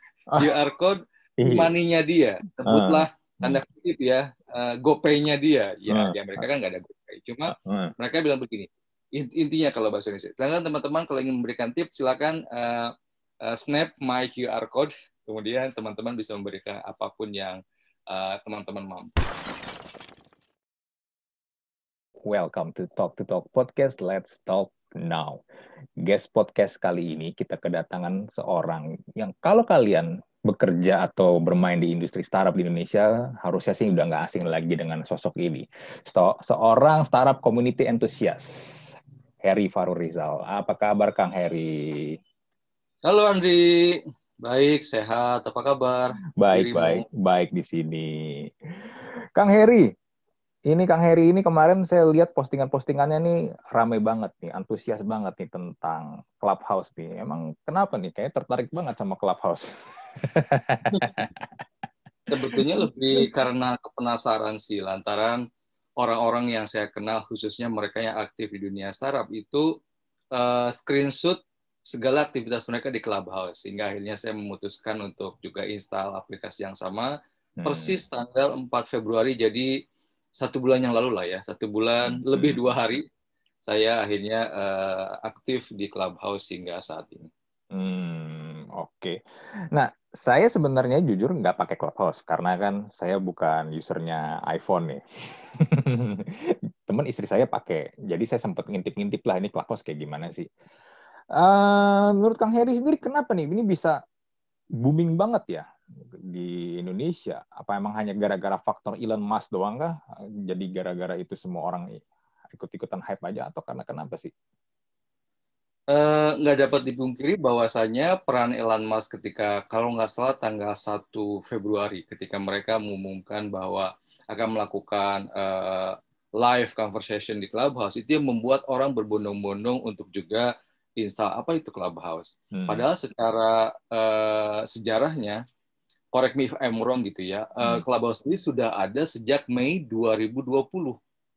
Ah. QR code Iya. money-nya dia. Sebutlah tanda kutip ya, uh, GoPay-nya dia. Ya, Ah. di Amerika kan nggak ada GoPay. Cuma Mm. mereka bilang begini, in- intinya kalau bahasa Indonesia. Silakan teman-teman kalau ingin memberikan tips, silakan uh, uh, snap my QR code. Kemudian teman-teman bisa memberikan apa pun yang uh, teman-teman mampu. Welcome to Talk to Talk Podcast. Let's talk now. Guest podcast kali ini kita kedatangan seorang yang kalau kalian bekerja atau bermain di industri startup di Indonesia, harusnya sih udah nggak asing lagi dengan sosok ini. Seorang startup community enthusiast, Harry Farul Rizal. Apa kabar Kang Harry? Halo Andri, baik, sehat, apa kabar? Baik, Dirimu? baik, baik di sini. Kang Heri, ini Kang Heri ini kemarin saya lihat postingan-postingannya nih rame banget nih, antusias banget nih tentang Clubhouse nih. Emang kenapa nih? Kayak tertarik banget sama Clubhouse. Sebetulnya lebih karena kepenasaran sih, lantaran orang-orang yang saya kenal, khususnya mereka yang aktif di dunia startup, itu eh, screenshot segala aktivitas mereka di Clubhouse. Sehingga akhirnya saya memutuskan untuk juga install aplikasi yang sama, Hmm. persis tanggal 4 Februari, jadi satu bulan yang lalu lah ya, satu bulan, Hmm. lebih dua hari, saya akhirnya eh, aktif di Clubhouse hingga saat ini. Hmm, oke. Nah, saya sebenarnya jujur nggak pakai Clubhouse karena kan saya bukan usernya iPhone nih. Temen istri saya pakai, jadi saya sempat ngintip-ngintip lah ini Clubhouse kayak gimana sih. Eh, menurut Kang Heri sendiri kenapa nih ini bisa booming banget ya di Indonesia? Apa emang hanya gara-gara faktor Elon Musk doang kah? Jadi gara-gara itu semua orang ikut-ikutan hype aja atau karena kenapa sih? Eh, nggak dapat dipungkiri bahwasanya peran Elon Musk ketika kalau nggak salah tanggal 1 Februari ketika mereka mengumumkan bahwa akan melakukan eh, live conversation di Clubhouse itu yang membuat orang berbondong-bondong untuk juga install apa itu Clubhouse. Hmm. Padahal secara eh, sejarahnya, correct me if I'm wrong gitu ya, eh, Hmm. Clubhouse ini sudah ada sejak Mei 2020.